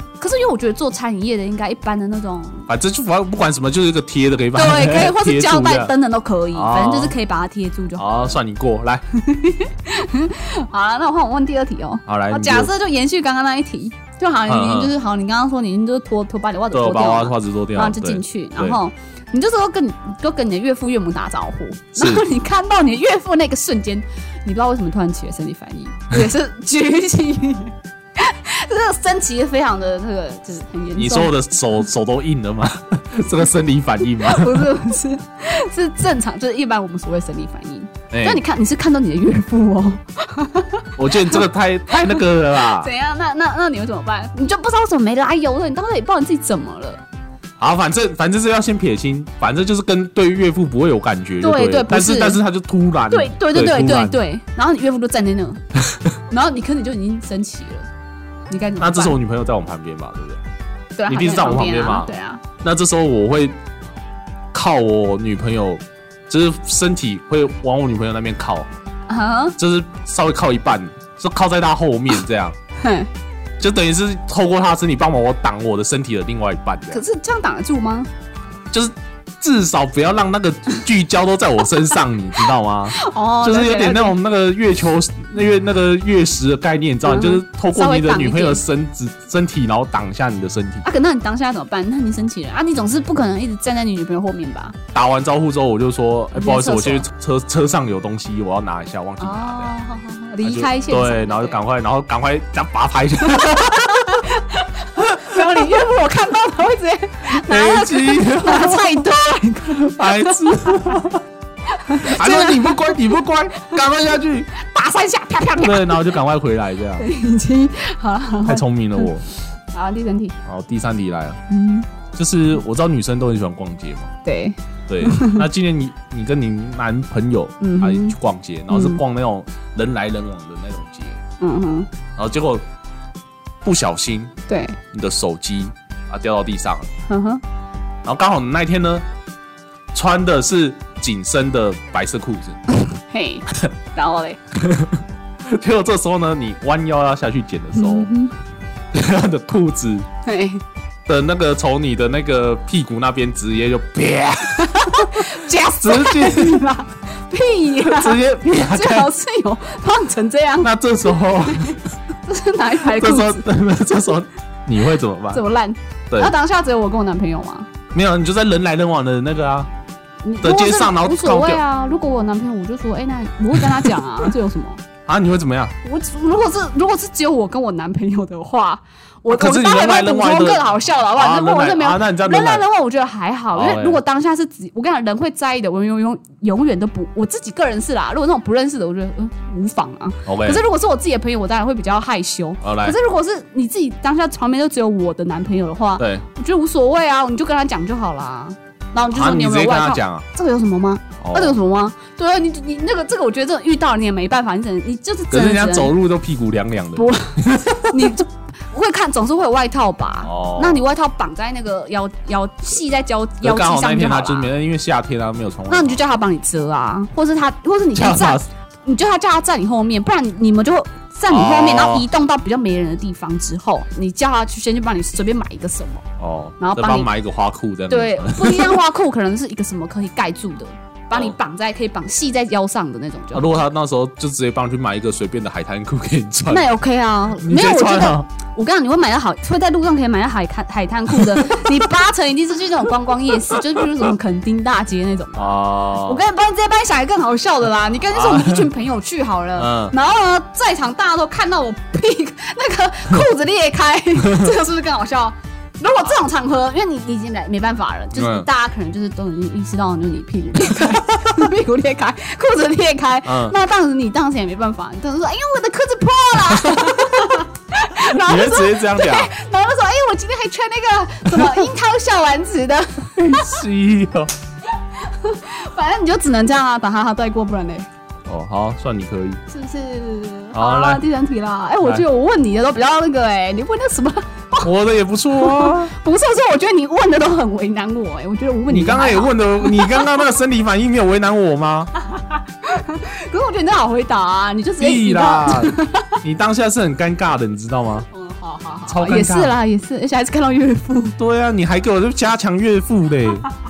可是因为我觉得做餐饮业的应该一般的那 种，反正就不不管什么，就是一个贴的可以把它 对，可以或是贴住胶这带样。等等都可以，哦反正就是可以把它贴住就好。好，算你过来，好了，那我换我问第二题哦。好来，好，哦哎你假就设就延续刚刚那一题，就好，嗯你就是好，你刚刚说你就是脱脱把你袜子对，脱我把掉花嘛，花枝做掉，然后就对啊进去，对然后你这时候跟你就跟你的岳父岳母打招呼，是然后你看到你的岳父那个瞬间，你不知道为什么突然起了生理反 应，也是举起，这个升旗非常的那个就是很严重。你说我的手手都硬了吗？ 这个生理反应 吗？不是不是，是正常，就是一般我们所谓生理反应。哎那、你看，你是看到你的岳父哦，我觉得你这个太太那个了 啦。怎样？那那那你会怎么办？你就不知道怎么没来由了，你当时也不知道你自己怎么了。好，反正反正是要先撇清，反正就是跟对岳父不会有感觉就对对对了，不但是但是他就突然，对对对对嗯突对然对，然后你岳父就站在那， 然后你可能就已经升旗了，你该怎么那办？这时候我女朋友在我旁边吧，对不对？对啊，你他一定是在我旁边边啊嘛对啊，那这时候我会靠我女朋友，就是身体会往我女朋友那边靠，啊，就是稍微靠一半，就靠在她后面这 样，哼，就等于是透过她的身体帮忙我挡我的身体的另外一半，这可样，是这样挡得住吗？就是至少不要让那个聚焦都在我身上，你知道吗？哦，就是有了解点那了种那个月球那月那个月食的概念，你知道吗？嗯就是透稍过微你的挡一女朋友点的身子身体，然后挡一下你的身体。解啊，可那你当下怎么办？那你升旗了啊，你总是不可能一直站在你女朋友后面吧？打完招呼之后，我就说：“哎、你去不好意思，厕我所先去车车上有东西，我要拿一下，忘记拿。哦，这样好好好，啊他离就开现场，对，然后就对赶快，然后赶快这样把它拍 下来。然后你岳父我看到他会直接拿飞机拿 菜刀，白痴，还说哎你不乖，你不乖，赶快下去。打三下，啪 啪啪。对，然后就赶快回来，这样已经好了，太聪明了我。好，第三题，然后第三题来了，嗯，就是我知道女生都很喜欢逛街嘛，对， 对。那今年你你跟你男朋友嗯啊哼去逛街，然后是逛那种人来人往的那种街，嗯哼，然后结果不小心对，你的手机啊掉到地上了，嗯哼，然后刚好你那一天呢穿的是紧身的白色裤 子，嘿，然后 嘞，结果这时候呢你弯腰要下去捡的时候，嗯哼， 他的裤子 嘿，的那个从你的那个屁股那边直接就啪，假死 直接啦，屁 啦，直接啪 最开 好。是有胖成这样， 那这时候，这是哪一排裤这时候子，这时候 你会怎么办这？么烂？对那当下只有我跟我男朋友吗？没有，你就在人来人往的那个啊，你在街上然后无所高谓调啊。如果我有男朋友，我就说，哎、那我会跟他 讲啊，这有什么？啊，你会怎么样？我如果是如果是只有我跟我男朋友的话，我、啊可是我你当然人来把它人捕往捉的更好笑了，好不好？啊如果我是没人有、来啊那你这样人人来来人往，我觉得还好，好因为欸如果当下是只我跟你讲，人会在意的，我永永永远都不我自己个人是啦。如果那种不认识的，我觉得嗯无妨啊。 OK，可是如果是我自己的朋友，我当然会比较害羞。好哦来可，是如果是你自己当下旁边就只有我的男朋友的话，对，我觉得无所谓啊，你就跟他讲就好啦。然后你就啊，说你有直没接有跟外他套？讲啊，这个有什么吗？哦那、这个有什么吗？对啊，你你那个这个，我觉得这种遇到你也没办法，你只能你就是可真是人的家只能走路都屁股凉凉的，不你就会看，总是会有外套吧？哦那你外套绑在那个腰腰系在腰就腰刚好际那一上就天好他就没了。，因为夏天他没有穿外套，那你就叫他帮你遮啊，或是他，或是你 叫就他站，你就他叫他站你后面，不然你们就会站你后面，哦然后移动到比较没人的地方之后，你叫他去先去帮你随便买一个什么，哦，然后再帮帮你买一个花裤这样子，啊对，不一样花裤可能是一个什么可以盖住的，把你绑在可以绑系在腰上的那种啊。就好。如果他那时候就直接帮你去买一个随便的海滩裤给你穿，那也 OK 啊，你没直有接我觉穿得啊，我跟你讲，你会买到好，会在路上可以买到海滩海滩裤的，你八成一定是去那种观光夜市， 就是比如什么垦丁大街那种。我 哦，跟你帮你直接帮你想一个更好笑的 啦，你跟就是我们一群朋友去好了，嗯然后呢，在场大家都看到我屁股那个裤子裂开， 这个是不是更好笑？如果这种场合，因为你你已经没没办法了，就是嗯大家可能就是都已经意识到，就是你屁股裂 开，屁股裂开，裤子裂开，嗯那当时你当时也没办法，你当时说，哎呦我的裤子破 了，然后你就会说直接这样讲， 然后就说：“哎、我今天还穿那个什么樱桃小丸子的。是哦，”反正你就只能这样啊，把哈哈带过，不然嘞，哦，好，算你可以，是不是？好啊来第三题啦。哎、我觉得我问你的都比较那个哎、你问的什么？我的也不错啊。不是，是我觉得你问的都很为难我哎、我觉得 我问你的刚刚还也好，问的，你刚刚那个生理反应没有为难我吗？可是我觉得你都好回答啊，你就直接屁移到。啦！你当下是很尴尬的，你知道吗？嗯，好好超好，尴尬也是啦，也是，而且还是看到岳父。 对啊，你还给我就加强岳父嘞。